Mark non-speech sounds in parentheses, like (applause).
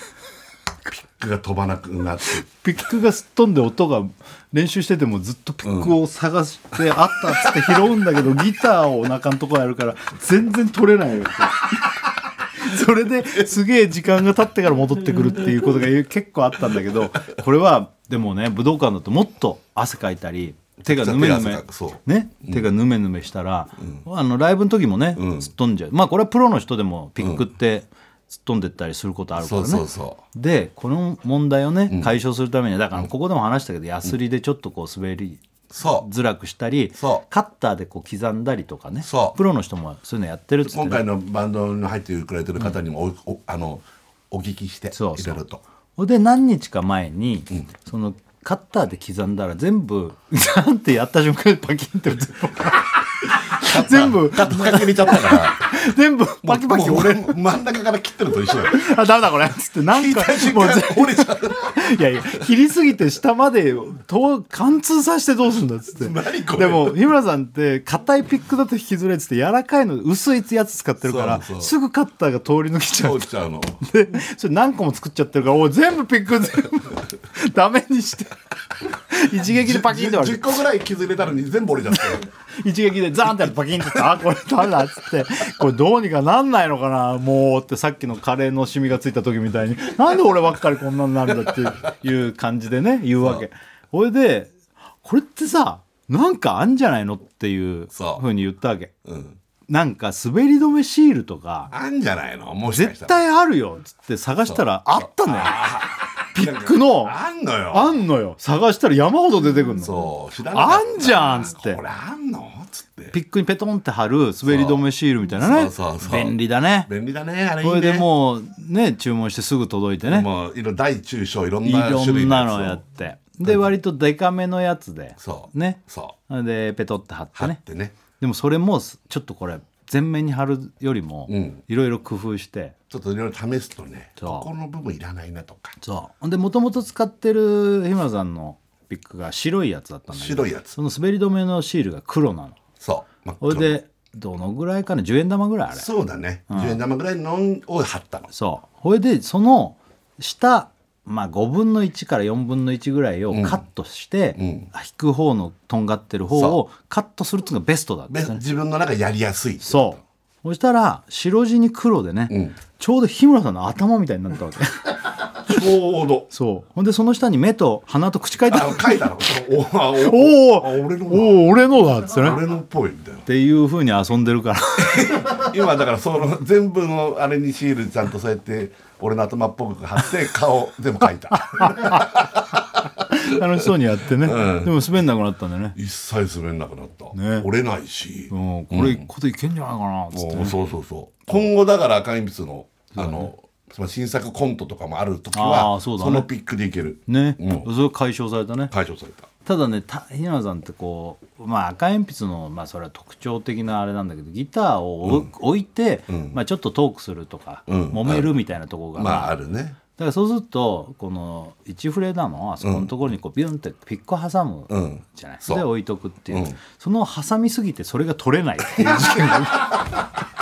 ピックが飛ばなくなってピックがすっ飛んで音が練習しててもずっとピックを探して、あったっつって拾うんだけどギターをお腹のところやるから全然取れないよそれですげえ時間が経ってから戻ってくるっていうことが結構あったんだけどこれはでもね武道館だともっと汗かいたり手がぬめぬ手がめ汗かくそうね、手がぬめぬめしたら、あのライブの時もね、うんすっ飛んじゃうまあこれはプロの人でもピックってすっ飛んでったりすることあるかそらうね、そうそうでこの問題をね解消するためにはだからここでも話したけどヤスリでちょっとこう滑りそうづらくしたりそうカッターでこう刻んだりとかねそうプロの人もそういうのやってるっつって今ね回のバンドに入ってくれてる方にもお,、おあのお聞きしてそういそうろいろとほんで何日か前にそのカッターで刻んだら全部ザンってやった瞬間にパキンって全部全部だって深く入れちゃったから全部パキパキもう折れもう真ん中から切ってるのと一緒 (laughs) よあダメだこれっつってなんかもう全折れちゃう (laughs) いやいや切りすぎて下までと貫通させてどうするんだっつって何これでも日村さんって硬いピックだと引きずれっつって柔らかいの薄いやつ使ってるからそうそうすぐカッターが通り抜けちゃう折れちゃうのでそれ何個も作っちゃってるからおい全部ピック全部ダメにして一撃でパキンって割れ10個ぐらい傷入れたのに全部折れちゃってる一撃でザーンってやるとパキンってやってあこれダメだっつってこれどうにかなんないのかなもうってさっきのカレーのシミがついた時みたいになんで俺ばっかりこんなになるんだっていういう感じでね言うわけほいでこれってさなんかあんじゃないのっていうそうふうに言ったわけうんなんか滑り止めシールとかあんじゃないのもう絶対あるよっつって探したらあったのよピックのあんのよあんのよ探したら山ほど出てくるのそう知らなかったあんじゃんっつってこれあんのっつってピックにペトンって貼る滑り止めシールみたいなねそうそうそうそう便利だね便利だねあれいいねこれでもうね注文してすぐ届いてねもういろ大中小いろんいなろ種類んのなやつをのやってで割とデカめのやつでそうねそうでペトって貼って貼っねてねでもそれもすちょっとこれ全面に貼るよりもうんいろいろ工夫してちょっといろいろ試すとねそうここの部分いらないなとかそうでもともと使ってる日村さんのピックが白いやつだったんだけど白いやつその滑り止めのシールが黒なのそう真っそ黒れでどのぐらいかな10円玉ぐらいあれそうだね10円玉ぐらいのを貼ったのそうほいでその下、まあ、5分の1から4分の1ぐらいをカットして、うん引く方のとんがってる方をカットするっていうのがベストだったんでですね自分の中やりやすい (laughs) そうそしたら白地に黒でね、うんちょうど日村さんの頭みたいにな (laughs) ったわけちょうどそうほんでその下に目と鼻と口書いてあある書いたのおあお (laughs) おあー俺のおだお俺のだっつってねっ俺のっぽいみたいなていうふうに遊んでる (laughs) から今だからその全部のあれにシールちゃんとそうやって俺の頭っぽく貼って顔全部描い (laughs) た楽しそうにやってね、うんでも滑んなくなったんだよね、一切滑んなくなった、ね折れないし、うもん、これこといけんじゃないかなっつってうそうそうそう今後だから赤鉛筆のあの、その新作コントとかもある時あーはそうそだねのピックでいける、ね、うんそれ解消されたね解消されたただねた平野さんってこう、まあ、赤鉛筆の、まあ、それは特徴的なあれなんだけどギターを置,、置いて、まあ、ちょっとトークするとか、うん揉めるみたいなところが、まああるねだからそうするとこの1フレだのあそこのところにこうビュンってピックを挟むうんじゃない、そうで置いとくっていう、うんその挟みすぎてそれが取れな (laughs) いっていう事件が